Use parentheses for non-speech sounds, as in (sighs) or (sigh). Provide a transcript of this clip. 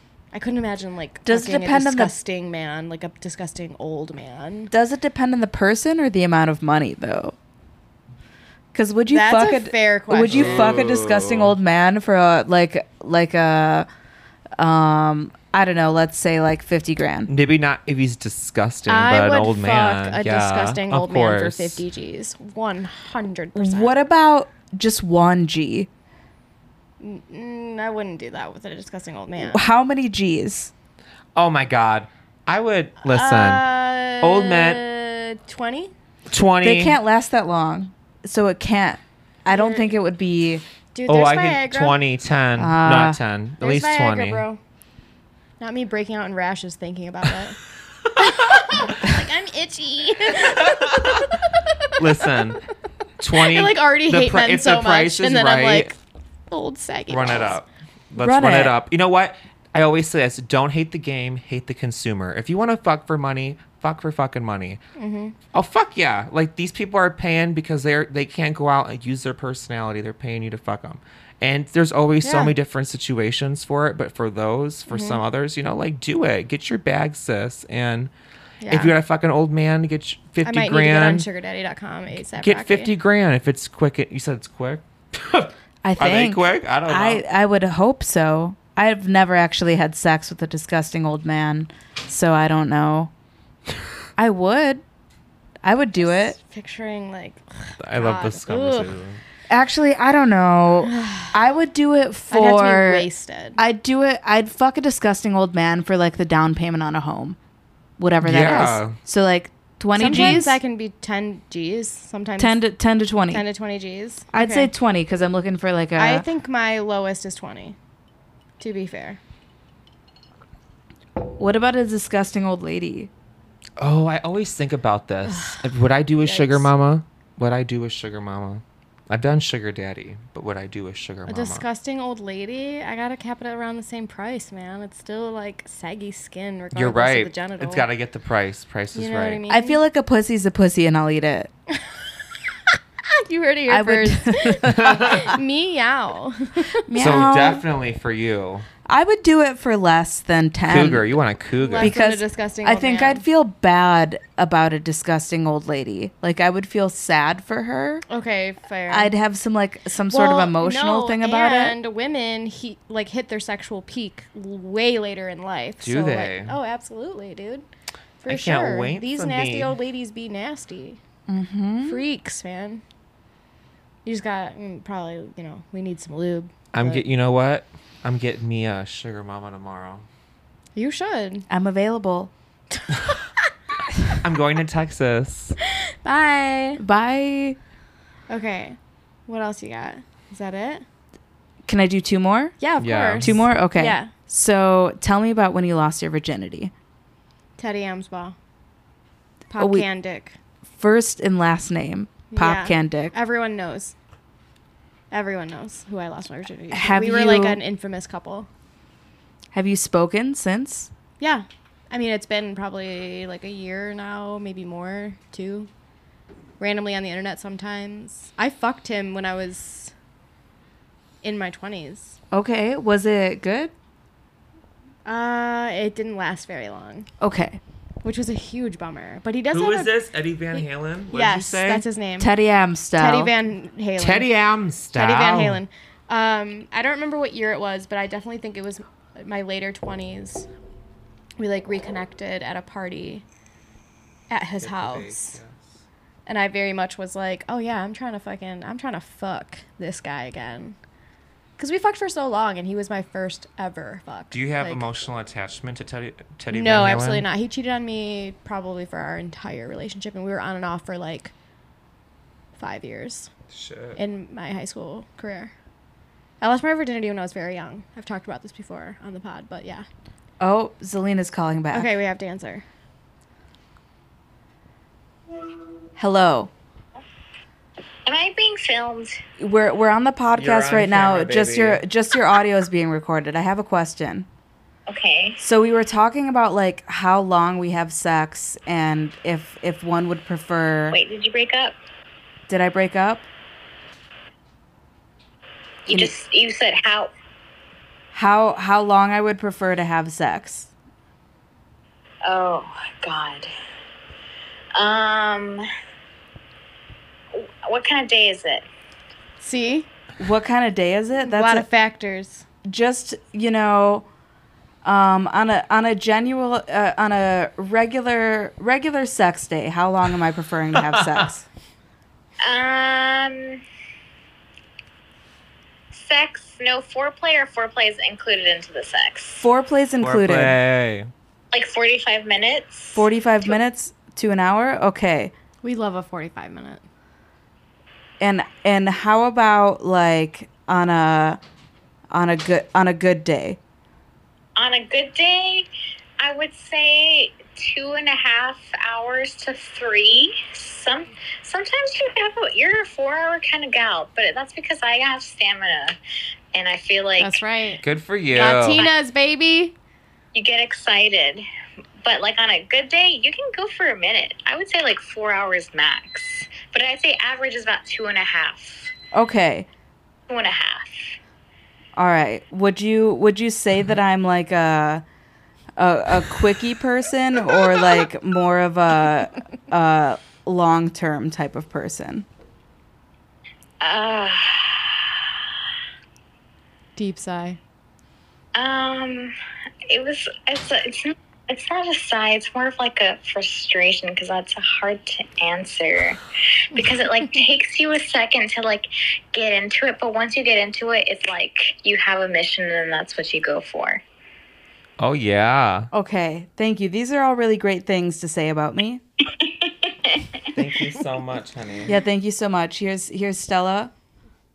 I couldn't imagine like Does it fucking depend on a the- disgusting man, like a disgusting old man. Does it depend on the person or the amount of money though? Because would you That's fuck a a fair Would you question. fuck a disgusting Ooh. old man for a like like a um I don't know, let's say like fifty grand. maybe not if he's disgusting, I but would an old fuck man. a Yeah, disgusting of old man for course. fifty G's, one hundred percent. What about just one G? Mm, I wouldn't do that with a disgusting old man. How many G's? Oh my god, I would listen. Uh, Old man. Twenty. Twenty. They can't last that long, so it can't. I don't think it would be. Dude, Oh, there's I Viagra. Uh, could 20, 10, Ah. not 10, at There's least Viagra, 20. bro. Not me breaking out in rashes thinking about (laughs) it. like I'm itchy. Listen, (laughs) 20. I like already the hate pri- men if the so much, price is and then I'm right, like, old saggy. run it balls. up. Let's Run run, it. it up. You know what? I always say this don't hate the game, hate the consumer. If you want to fuck for money, fuck for fucking money. Mm-hmm. Oh, fuck yeah. Like these people are paying because they're, they can't go out and use their personality. They're paying you to fuck them. And there's always so Yeah. Mm-hmm. many different situations for it. But for those, for some others, you know, like do it. Get your bag, sis. And Yeah. if you got a fucking old man, get your I 50 might grand. need to get on sugardaddy.com ASAP. Get Rocky. 50 grand if it's quick. You said it's quick? I think. Are they quick? I don't know. I, I would hope so. I've never actually had sex with a disgusting old man, so I don't know. I would. I would do it. Picturing like I love this God. Ugh. conversation. Actually, I don't (sighs) know. I would do it I'd have to for. be wasted. I'd do it. I'd fuck a disgusting old man for like the down payment on a home, whatever that is. Yeah. So like twenty Sometimes G's, I can be 10 G's. Sometimes ten to ten to twenty. 10 to 20 G's. I'd say Okay. twenty because I'm looking for like a. I think my lowest is 20. To be fair. what about a disgusting old lady? Oh, I always think about this. (sighs) would I do a sugar Yikes. mama? Would I do a sugar mama? I've done sugar daddy, but would I do a sugar A mama? disgusting old lady. I gotta cap it around the same price, man. It's still like saggy skin. Regardless You're right. Of the genital. It's got (laughs) to get the price. Price You is know right. what I mean? I feel like a pussy's a pussy, and I'll eat it. you heard it here I would. first. (laughs) (laughs) Meow. So Meow. definitely for you, I would do it for less than ten. cougar. You want a cougar? Less- because a disgusting I old think man. I'd feel bad about a disgusting old lady. Like I would feel sad for her. Okay, fair. I'd have some like some sort Well, of emotional no, thing about it. And women he like hit their sexual peak l- way later in life. Do so, like, they? oh, absolutely, dude. For I sure. can't wait These for nasty me. old ladies be nasty. Mm-hmm. Freaks, man. You just got mm, probably you know we need some lube. I'm but- get. You know what? I'm getting me a sugar mama tomorrow. You should. I'm available. I'm going (laughs) to Texas. Bye. (laughs) Bye. Okay. What else you got? Is that it? Can I do two more? Yeah, of Yeah. course. Two more? Okay. Yeah. So tell me about when you lost your virginity. Teddy Amsball. Pop Oh, we- can dick. First and last name. Pop Yeah. Can Dick. Everyone knows. Everyone knows who I lost my virginity. to. Have we were like you- an infamous couple. Have you spoken since? Yeah. I mean, it's been probably like a year now, maybe more, too. Randomly on the internet sometimes. I fucked him when I was in my 20s. Okay. Was it good? Uh, it didn't last very long, Okay. which was a huge bummer. But he does Who have is a- this? Eddie Van Halen. What did you yes, say? that's his name. Teddy Amstel. Teddy Van Halen. Teddy Amstel. Teddy Van Halen. Um, I don't remember what year it was, but I definitely think it was my later twenties. We like reconnected at a party at his house, and I very much was like, "Oh yeah, I'm trying to fucking, I'm trying to fuck this guy again," because we fucked for so long, and he was my first ever fuck. Do you have Like, emotional attachment to Teddy? Teddy no, Van Halen? absolutely not. He cheated on me probably for our entire relationship, and we were on and off for like five years Shit. in my high school career. I lost my virginity when I was very young. I've talked about this before on the pod, but yeah. Oh, Zelina's calling back. Okay, we have to answer. Hello. Am I being filmed? We're we're on the podcast on right now. camera, Just your baby. just your audio is being recorded. I have a question. Okay. So we were talking about like how long we have sex and if if one would prefer. Wait, did you break up? Did I break up? You Can you- just you said how How how long I would prefer to have sex? Oh God. Um, what kind of day is it? See, What kind of day is it? a lot a- of factors. just you know um on a on a genuine uh, on a regular regular sex day how long am i preferring to have (laughs) sex Um, sex, no foreplay, or foreplay is included into the sex. foreplay's included Foreplay. Like forty-five minutes. 45 minutes to an hour okay We love a 45 minute. and and how about like on a on a good on a good day On a good day, I would say two and a half hours to three. Some sometimes you have a, you're a four-hour kind of gal, but that's because I have stamina, and I feel like That's right. Good for you. Latinas, baby. you get excited. But like on a good day, you can go for a minute. I would say like four hours max. But I'd say average is about two and a half. okay Two and a half. all right would you would you say that i'm like a a, a quickie person or like more of a a long term type of person Uh, Deep sigh. um, it was. It's a, it's. n- It's not a sigh. It's more of like a frustration because that's hard to answer because it like takes you a second to like get into it. But once you get into it, it's like you have a mission and that's what you go for. Oh yeah. Okay, thank you. These are all really great things to say about me. Thank you so much, honey. Yeah, thank you so much. Here's here's Stella.